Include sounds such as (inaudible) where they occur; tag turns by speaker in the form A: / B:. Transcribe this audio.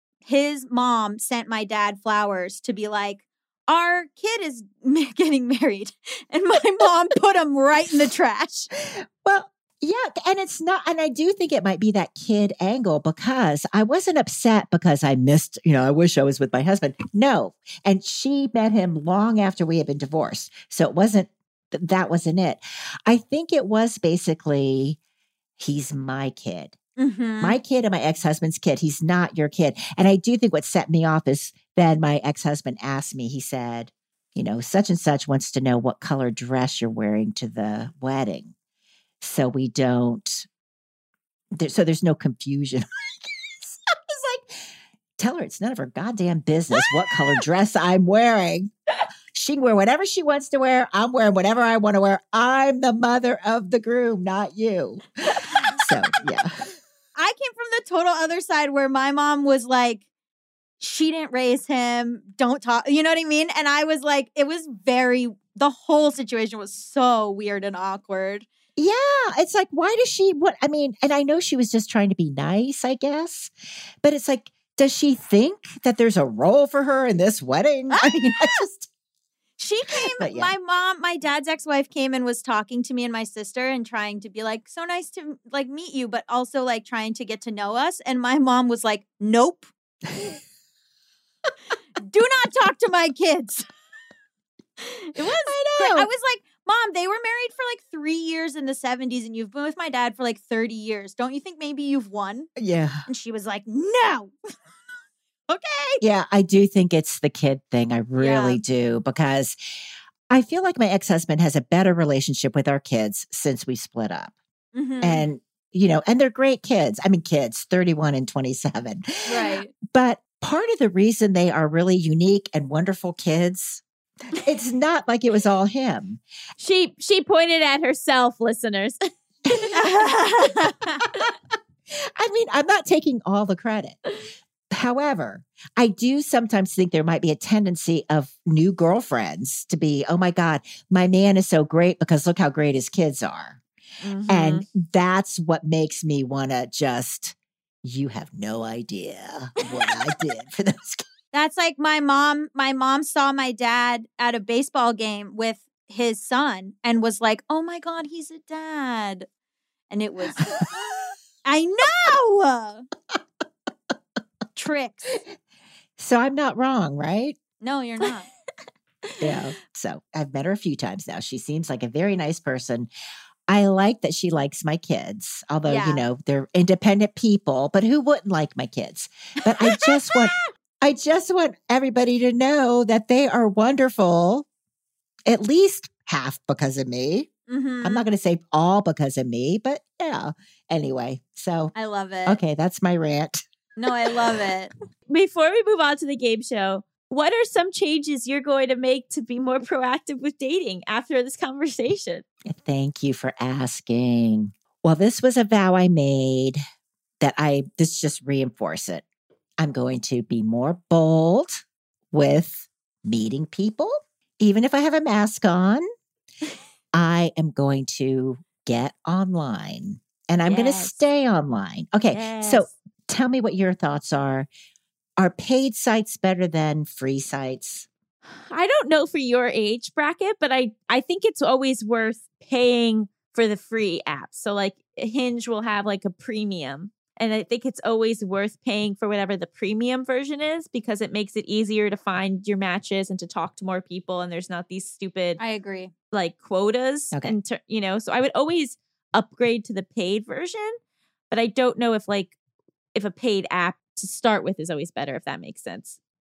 A: his mom sent my dad flowers to be like, our kid is (laughs) getting married. And my mom put him right in the trash.
B: Well, yeah, and it's not, and I do think it might be that kid angle because I wasn't upset because I missed, you know, I wish I was with my husband. No. And she met him long after we had been divorced. So it wasn't, that wasn't it. I think it was basically, he's my kid.
A: Mhm.
B: My kid and my ex husband's kid. He's not your kid. And I do think what set me off is then my ex husband asked me, he said, you know, such and such wants to know what color dress you're wearing to the wedding. So we don't, there, so there's no confusion. (laughs) so I was like, tell her it's none of her goddamn business what color (laughs) dress I'm wearing. She can wear whatever she wants to wear. I'm wearing whatever I want to wear. I'm the mother of the groom, not you. So, yeah. (laughs)
A: I came from the total other side where my mom was like, she didn't raise him, don't talk, you know what I mean? And I was like, it was very, the whole situation was so weird and awkward.
B: Yeah, it's like, why does she? What I mean, and I know she was just trying to be nice, I guess, but it's like, does she think that there's a role for her in this wedding? I mean, I (laughs) just
A: She came,
B: yeah.
A: my mom, my dad's ex wife came and was talking to me and my sister and trying to be like, so nice to like meet you, but also like trying to get to know us. And my mom was like, nope. (laughs) Do not talk to my kids. (laughs) It was
B: I know.
A: I was like, Mom, they were married for like three years in the 70s, and you've been with my dad for like 30 years. Don't you think maybe you've won?
B: yeah,
A: And she was like, No. (laughs) okay.
B: Yeah, I do think it's the kid thing. I really
A: Yeah.
B: do because I feel like my ex husband has a better relationship with our kids since we split up.
A: Mhm.
B: And, you know, and they're great kids. I mean, kids, 31 and 27.
A: right.
B: But part of the reason they are really unique and wonderful kids, it's not like it was all him.
C: She she pointed at herself, listeners. (laughs)
B: I mean, I'm not taking all the credit. However, I do sometimes think there might be a tendency of new girlfriends to be, oh my God, my man is so great because look how great his kids are.
C: Mm-hmm.
B: And that's what makes me want to just, you have no idea what I did for those kids.
A: That's like my mom. My mom saw my dad at a baseball game with his son and was like, "Oh my god, he's a dad," and it was. (laughs) I know. Tricks.
B: So I'm not wrong, right?
A: No, you're (laughs) not.
B: Yeah. So I've met her a few times now. She seems like a very nice person. I like that she likes my kids, although,
A: Yeah.
B: you know, they're independent people, but who wouldn't like my kids? But I just want, (laughs) I just want everybody to know that they are wonderful, at least half because of me.
A: Mhm.
B: I'm not going to say all because of me, but yeah. Anyway, so,
A: I love it.
B: okay, that's my rant.
A: No, I love it. (laughs)
C: Before we move on to the game show, what are some changes you're going to make to be more proactive with dating after this conversation?
B: Thank you for asking. Well, this was a vow I made that I, this just reinforce it. I'm going to be more bold with meeting people, even if I have a mask on. I am going to get online and I'm going to stay online. Okay. So tell me what your thoughts are. Are paid sites better than free sites?
C: I don't know for your age bracket, but I I think it's always worth paying for the free apps. So like Hinge will have like a premium. And I think it's always worth paying for whatever the premium version is because it makes it easier to find your matches and to talk to more people and there's not these stupid
A: I agree.
C: like quotas
B: Okay.
C: and ter- you know so i would always upgrade to the paid version but i don't know if like if a paid app to start with is always better if that makes sense